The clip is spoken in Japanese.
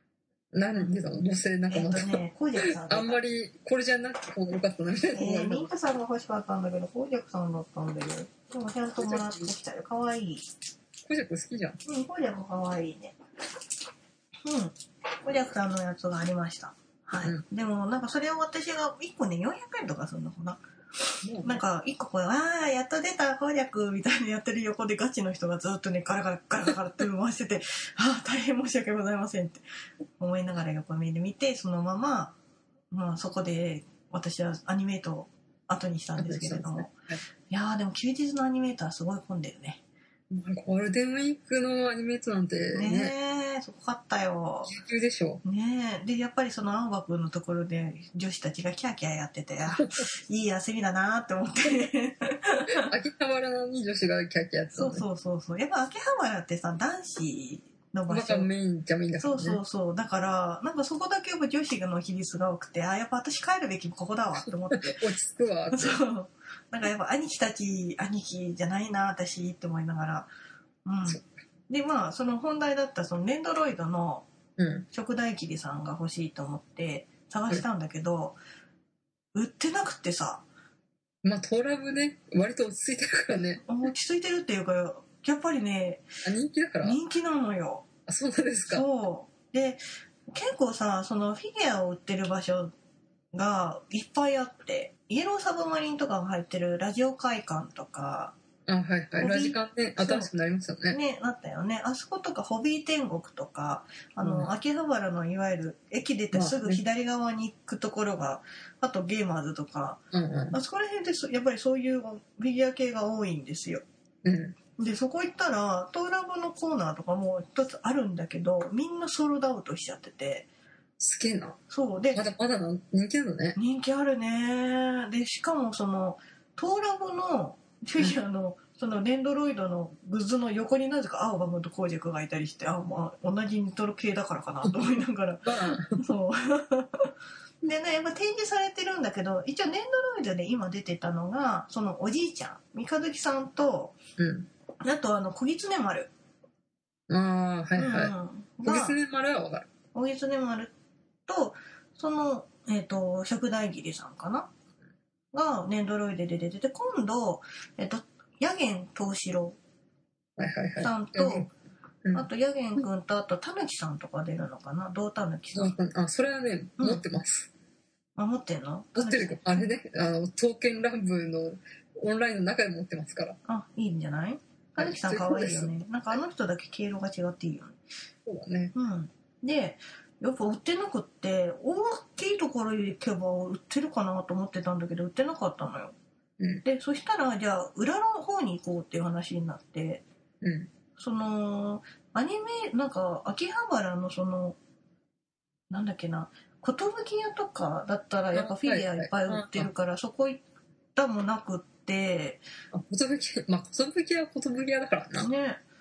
何出たの女性なんかえっまとた。ね、コージャクさんあんまり。り、これじゃなくて方が良かったなみたいえなのがー、今ミンクさんが欲しかったんだけど、コージャクさんだったんだよ。でも、ちゃんともらってきたよ。かわいい。コジャク好きじゃん。うん、コージャクかわいいね。うん。コージャクさんのやつがありました。はい。うでも、なんかそれを私が1個ね、400円とかするのかな。もうなんか1個こう、あー、やっと出た、コージャクみたいにやってる横でガチの人がずっとね、ガラガラガラガラって 回してて、あー、大変申し訳ございませんって思いながら横目で見て、そのまま、まあそこで私はアニメートを後にしたんですけれども。いやー、でも休日のアニメートはすごい混んでるね。はいゴールデンウィークのアニメートなんてね、ねー、すごかったよ。緊急でしょ。ねえでやっぱりその青葉君のところで女子たちがキャーキャーやって てあいい休みだなって思って秋葉原に女子がキャッキャやってたそのうねそうそうそうやっぱ秋葉原ってさ男子の場また所メインじゃメインだからそうね。そうそうだからなんかそこだけやっぱ女子の比率が多くてあやっぱ私帰るべきここだわって思って 落ち着くわ。そうなんかやっぱ兄貴たち兄貴じゃないな私って思いながらうんそうでまあその本題だったそのレンドロイドのうん。食大切りさんが欲しいと思って探したんだけど、売ってなくてさまあトラブね、割と落ち着いてるからね。落ち着いてるっていうかやっぱりねあ、人気だから。人気なのよあ、そうなんですか。そうで結構さそのフィギュアを売ってる場所がいっぱいあってイエローサブマリンとかが入ってるラジオ会館とかあ、はいはい。ラジカンね、そう新しくなりましたね。ねあったよねあそことかホビー天国とかあの、うん秋葉原のいわゆる駅出てすぐ左側に行くところがあとゲーマーズとかうんうあそこら辺でそやっぱりそういうフィギュア系が多いんですよ。ん。うん。でそこ行ったらトーラボのコーナーとかも一つあるんだけどみんなソールドアウトしちゃっててすげえな。そうでまだまだな人気なのね。人気あるねでしかもそのトーラボのフィギュアのそのレンドロイドのグッズの横になぜか青葉君とコージェクがいたりしてあ、まあ、同じニトロ系だからかなと思いながらまあ、そう でねやっぱ展示されてるんだけど一応ネンドロイドで今出てたのがそのおじいちゃん三日月さんとうあとあの小狐丸、ん。ああ、はういんはい。が小狐丸はわかる。小狐丸とそのえっ、と食大切りさんかながネンドロイドで出てて今度えっ、とヤゲン東四郎はいはいはい。さんと、うんあとヤゲン君とあとたぬきさんとか出るのかな同たぬきさん、あ、それはね、うん持ってます。あ持ってんの持ってる狸よあれね、あの、刀剣乱舞のオンラインの中で持ってますから。あ、いいんじゃないたぬきさん可愛いよね。なんかあの人だけ毛色が違っていいよね。そうだね。うん。で、やっぱ売ってなくって、大きいところ行けば売ってるかなと思ってたんだけど、売ってなかったのよ。うんで、そしたら、じゃあ、裏の方に行こうっていう話になって、うん。その、アニメ、なんか、秋葉原のその、なんだっけな、寿屋とかだったら、やっぱフィギュアいっぱい売ってるから、そこ行ったもなくって、あ、ことぶき、まあ、ことぶきはことぶき屋だからな。ね